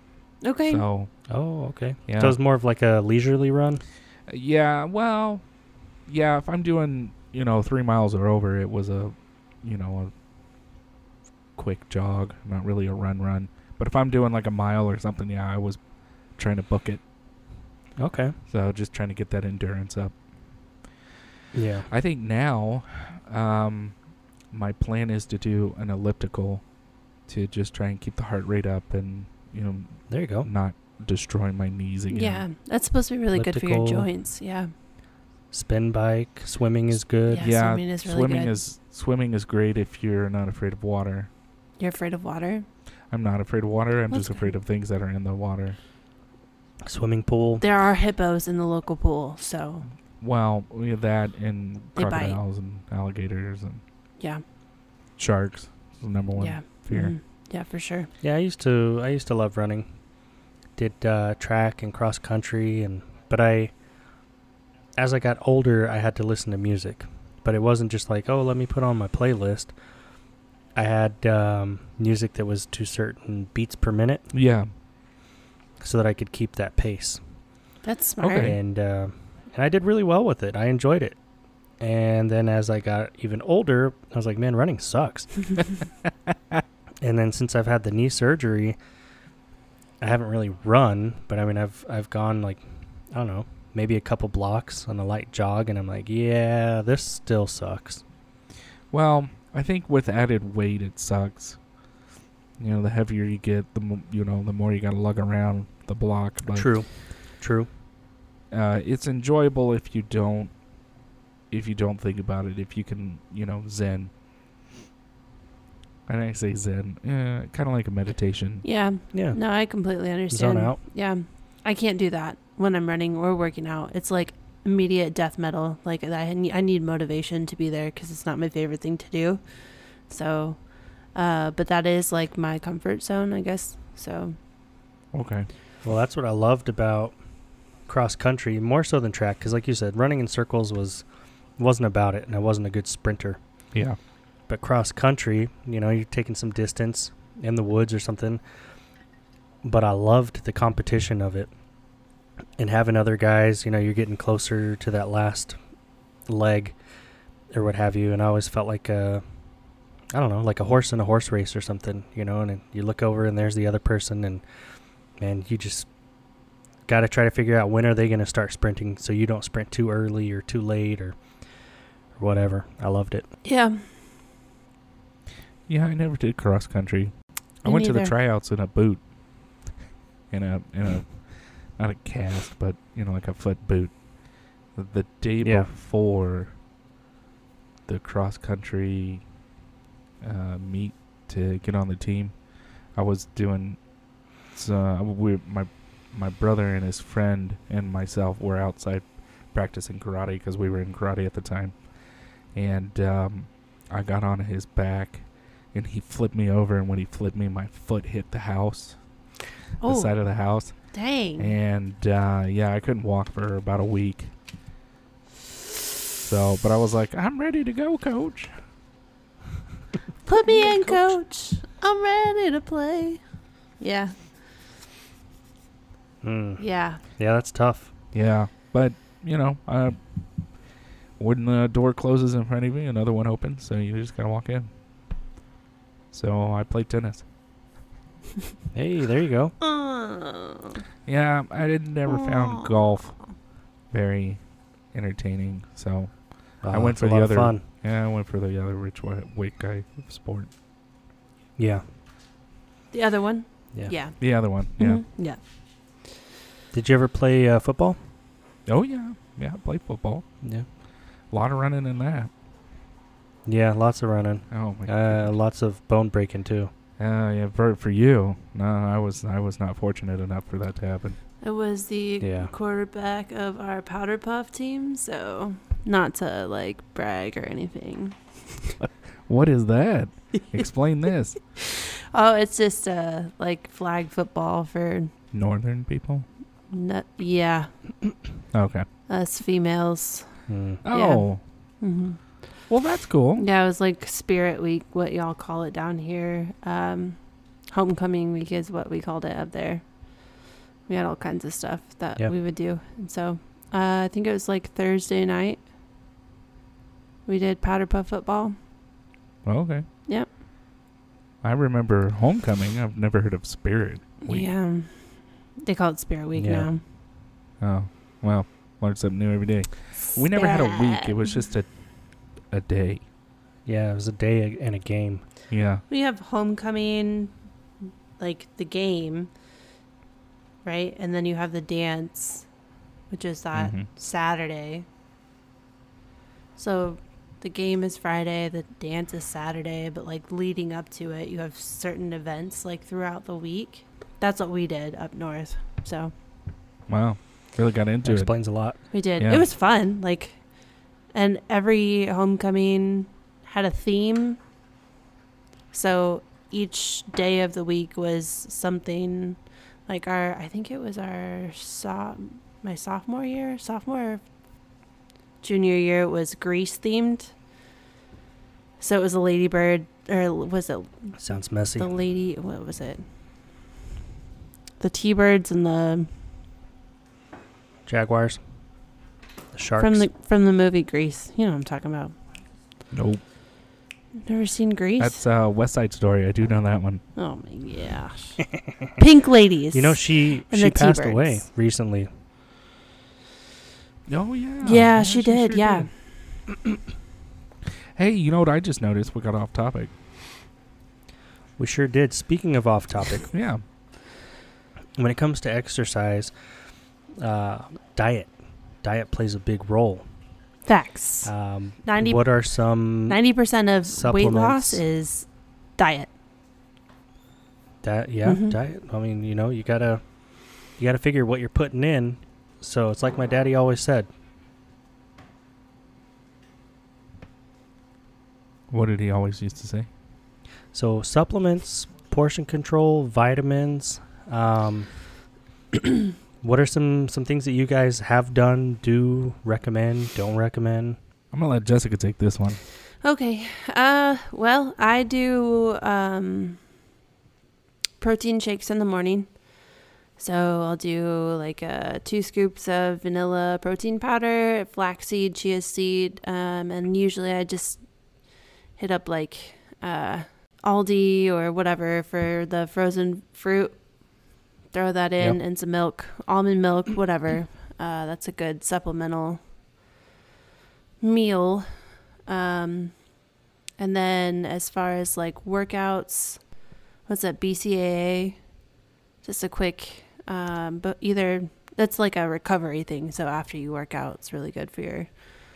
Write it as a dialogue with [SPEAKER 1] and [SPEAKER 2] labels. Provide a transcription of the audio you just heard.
[SPEAKER 1] Okay.
[SPEAKER 2] So
[SPEAKER 3] Oh, okay.
[SPEAKER 2] yeah.
[SPEAKER 3] So it's more of like a leisurely run.
[SPEAKER 2] Yeah, well, yeah, if I'm doing, you know, three miles or over, it was a, you know, a quick jog, not really a run run. But if I'm doing like a mile or something, yeah, I was trying to book it.
[SPEAKER 3] Okay.
[SPEAKER 2] So just trying to get that endurance up.
[SPEAKER 3] Yeah.
[SPEAKER 2] I think now, um, my plan is to do an elliptical to just try and keep the heart rate up and, you know,
[SPEAKER 3] There you go.
[SPEAKER 2] not destroy my knees again.
[SPEAKER 1] Yeah, that's supposed to be really good for your
[SPEAKER 3] Elliptical.
[SPEAKER 1] joints. Yeah.
[SPEAKER 3] Spin bike, swimming is good.
[SPEAKER 1] Yeah,
[SPEAKER 2] Yeah,
[SPEAKER 1] swimming is really
[SPEAKER 2] swimming
[SPEAKER 1] good.
[SPEAKER 2] is swimming is great if you're not afraid of water.
[SPEAKER 1] You're afraid of water?
[SPEAKER 2] I'm not afraid of water. I'm
[SPEAKER 1] That's
[SPEAKER 2] just afraid
[SPEAKER 1] good.
[SPEAKER 2] of things that are in the water.
[SPEAKER 3] Swimming pool.
[SPEAKER 1] There are hippos in the local pool, so
[SPEAKER 2] Well, we have that and
[SPEAKER 1] They bite.
[SPEAKER 2] crocodiles and alligators and
[SPEAKER 1] yeah,
[SPEAKER 2] sharks. is the number one
[SPEAKER 1] yeah,
[SPEAKER 2] fear.
[SPEAKER 1] mhm. yeah, for sure.
[SPEAKER 3] Yeah, I used to I used to love running. Did uh, track and cross country and but I as I got older I had to listen to music. But it wasn't just like, oh let me put on my playlist. I had um, music that was to certain beats per minute
[SPEAKER 2] Yeah.
[SPEAKER 3] so that I could keep that pace.
[SPEAKER 1] That's smart.
[SPEAKER 2] Okay.
[SPEAKER 3] And uh, and I did really well with it. I enjoyed it. And then as I got even older, I was like, man, running sucks. and then since I've had the knee surgery, I haven't really run, but I mean, I've I've gone like I don't know, maybe a couple blocks on a light jog, and I'm like, yeah, this still sucks.
[SPEAKER 2] Well, I think with added weight, it sucks. You know, the heavier you get, the mo- you know, the more you got to lug around the block. But
[SPEAKER 3] True, true.
[SPEAKER 2] uh, it's enjoyable if you don't, if you don't think about it. If you can, you know, zen. And I say zen, uh, kind of like a meditation.
[SPEAKER 1] Yeah,
[SPEAKER 3] Yeah,
[SPEAKER 1] no, I completely understand.
[SPEAKER 3] zone out.
[SPEAKER 1] Yeah, I can't do that when I'm running or working out. It's like immediate death metal. Like I need, I need motivation to be there because it's not my favorite thing to do. So, uh, but that is like my comfort zone, I guess. So
[SPEAKER 2] Okay.
[SPEAKER 3] Well, that's what I loved about cross country more so than track, because like you said, running in circles was wasn't about it, and I wasn't a good sprinter.
[SPEAKER 2] Yeah.
[SPEAKER 3] but cross country, you know, you're taking some distance in the woods or something. But I loved the competition of it and having other guys, you know, you're getting closer to that last leg or what have you, and I always felt like a, I don't know, like a horse in a horse race or something, you know. And then you look over and there's the other person, and man, you just got to try to figure out when are they going to start sprinting, so you don't sprint too early or too late or, or whatever. I loved it.
[SPEAKER 1] Yeah.
[SPEAKER 2] Yeah, I never did cross country. I
[SPEAKER 1] Me
[SPEAKER 2] went to the
[SPEAKER 1] neither.
[SPEAKER 2] tryouts in a boot, in a in a not a cast, but you know, like a foot boot. The day
[SPEAKER 3] Yeah.
[SPEAKER 2] before the cross country uh, meet to get on the team, I was doing. So uh, we, my my brother and his friend and myself were outside practicing karate because we were in karate at the time, and um, I got on his back, and he flipped me over. And when he flipped me, my foot hit the house,
[SPEAKER 1] Oh,
[SPEAKER 2] the side of the house,
[SPEAKER 1] dang.
[SPEAKER 2] and uh, yeah, I couldn't walk for about a week. So, but I was like, I'm ready to go, coach.
[SPEAKER 1] Put me in, coach. I'm ready to play. Yeah.
[SPEAKER 3] Mm.
[SPEAKER 1] Yeah.
[SPEAKER 3] Yeah, that's tough.
[SPEAKER 2] Yeah, but you know, uh, when the door closes in front of you, another one opens, so you just gotta walk in. So I played tennis.
[SPEAKER 3] Hey, there you go.
[SPEAKER 1] Oh.
[SPEAKER 2] Yeah, I didn't never
[SPEAKER 1] Aw.
[SPEAKER 2] found golf very entertaining. So I
[SPEAKER 3] Wow,
[SPEAKER 2] went
[SPEAKER 3] that's
[SPEAKER 2] for
[SPEAKER 3] a
[SPEAKER 2] the
[SPEAKER 3] lot of
[SPEAKER 2] other-
[SPEAKER 3] Uh, fun.
[SPEAKER 2] yeah, I went for the other rich white, white guy sport.
[SPEAKER 3] Yeah,
[SPEAKER 1] The other one?
[SPEAKER 3] yeah.
[SPEAKER 1] Yeah.
[SPEAKER 2] The other one, yeah.
[SPEAKER 1] Mhm. Yeah.
[SPEAKER 3] Did you ever play uh, football?
[SPEAKER 2] Oh yeah, yeah. I played football.
[SPEAKER 3] Yeah.
[SPEAKER 2] A lot of running in that.
[SPEAKER 3] Yeah, lots of running.
[SPEAKER 2] Oh my
[SPEAKER 3] Uh, lots of bone breaking too.
[SPEAKER 2] Uh, yeah, for for you. No, I was I was not fortunate enough for that to happen.
[SPEAKER 1] It was the
[SPEAKER 3] Yeah.
[SPEAKER 1] quarterback of our powder puff team, so not to like brag or anything.
[SPEAKER 2] What is that? Explain this.
[SPEAKER 1] Oh, it's just uh like flag football for
[SPEAKER 2] Northern people.
[SPEAKER 1] nu- yeah,
[SPEAKER 2] Okay.
[SPEAKER 1] us females.
[SPEAKER 3] Mm.
[SPEAKER 1] Yeah.
[SPEAKER 2] Oh,
[SPEAKER 1] hmm
[SPEAKER 2] well, that's
[SPEAKER 3] Oh.
[SPEAKER 2] cool.
[SPEAKER 1] Yeah, it was like Spirit Week, what y'all call it down here. Um, homecoming Week is what we called it up there. We had all kinds of stuff that
[SPEAKER 3] Yeah.
[SPEAKER 1] we would do, and so uh, I think it was like Thursday night. We did powder puff football.
[SPEAKER 2] Okay.
[SPEAKER 1] Yep.
[SPEAKER 2] I remember homecoming. I've never heard of Spirit Week.
[SPEAKER 1] Yeah, they call it Spirit Week
[SPEAKER 3] Yeah.
[SPEAKER 1] now.
[SPEAKER 2] Oh, well, learn something new every day. We never had a week. It was just a a day.
[SPEAKER 3] Yeah, it was a day and a game.
[SPEAKER 2] Yeah.
[SPEAKER 1] We have homecoming, like the game, right? And then you have the dance, which is that
[SPEAKER 2] Mhm.
[SPEAKER 1] Saturday. So the game is Friday, the dance is Saturday, but like leading up to it, you have certain events like throughout the week. That's what we did up north. So
[SPEAKER 2] Wow. Really got into it.
[SPEAKER 3] explains a lot.
[SPEAKER 1] we did.
[SPEAKER 2] Yeah.
[SPEAKER 1] It was fun. Like, and every homecoming had a theme. So each day of the week was something like our, I think it was our, so, my sophomore year, sophomore, or junior year it was Grease themed. So it was a ladybird, or was it
[SPEAKER 3] Sounds messy.
[SPEAKER 1] the lady, what was it? The T Birds and the
[SPEAKER 3] Jaguars. The sharks.
[SPEAKER 1] from the from the movie Grease. You know what I'm talking about.
[SPEAKER 2] Nope.
[SPEAKER 1] Never seen Grease?
[SPEAKER 2] That's uh, West Side Story. I do know that one.
[SPEAKER 1] oh my gosh. Pink ladies.
[SPEAKER 3] you know she
[SPEAKER 1] and
[SPEAKER 3] she
[SPEAKER 1] the
[SPEAKER 3] passed away
[SPEAKER 1] T-Birds.
[SPEAKER 3] recently.
[SPEAKER 2] Oh yeah.
[SPEAKER 1] Yeah, she, did.
[SPEAKER 2] sure
[SPEAKER 1] yeah.
[SPEAKER 2] Hey, you know what I just noticed? We got off topic.
[SPEAKER 3] We sure did. Speaking of off topic,
[SPEAKER 2] Yeah.
[SPEAKER 3] when it comes to exercise, uh, diet diet plays a big role.
[SPEAKER 1] Facts.
[SPEAKER 3] Um,
[SPEAKER 1] 90
[SPEAKER 3] what are some
[SPEAKER 1] 90% of weight
[SPEAKER 3] Supplements.
[SPEAKER 1] loss is diet.
[SPEAKER 3] That yeah,
[SPEAKER 1] Mhm.
[SPEAKER 3] diet. I mean, you know, you gotta you gotta figure what you're putting in. So it's like my daddy always said.
[SPEAKER 2] What did he always used to say?
[SPEAKER 3] So supplements, portion control, vitamins. Um, what are some some things that you guys have done, do recommend, don't recommend?
[SPEAKER 2] I'm gonna let Jessica take this one.
[SPEAKER 1] Okay. Uh well, I do um protein shakes in the morning. So I'll do like uh, two scoops of vanilla protein powder, flaxseed, chia seed, um, and usually I just hit up like uh, Aldi or whatever for the frozen fruit. Throw that in and some milk, almond milk, whatever. Uh, that's a good supplemental meal. Um, and then as far as like workouts, what's that BCAA? Just a quick, um, but either that's like a recovery thing. So after you work out, it's really good for your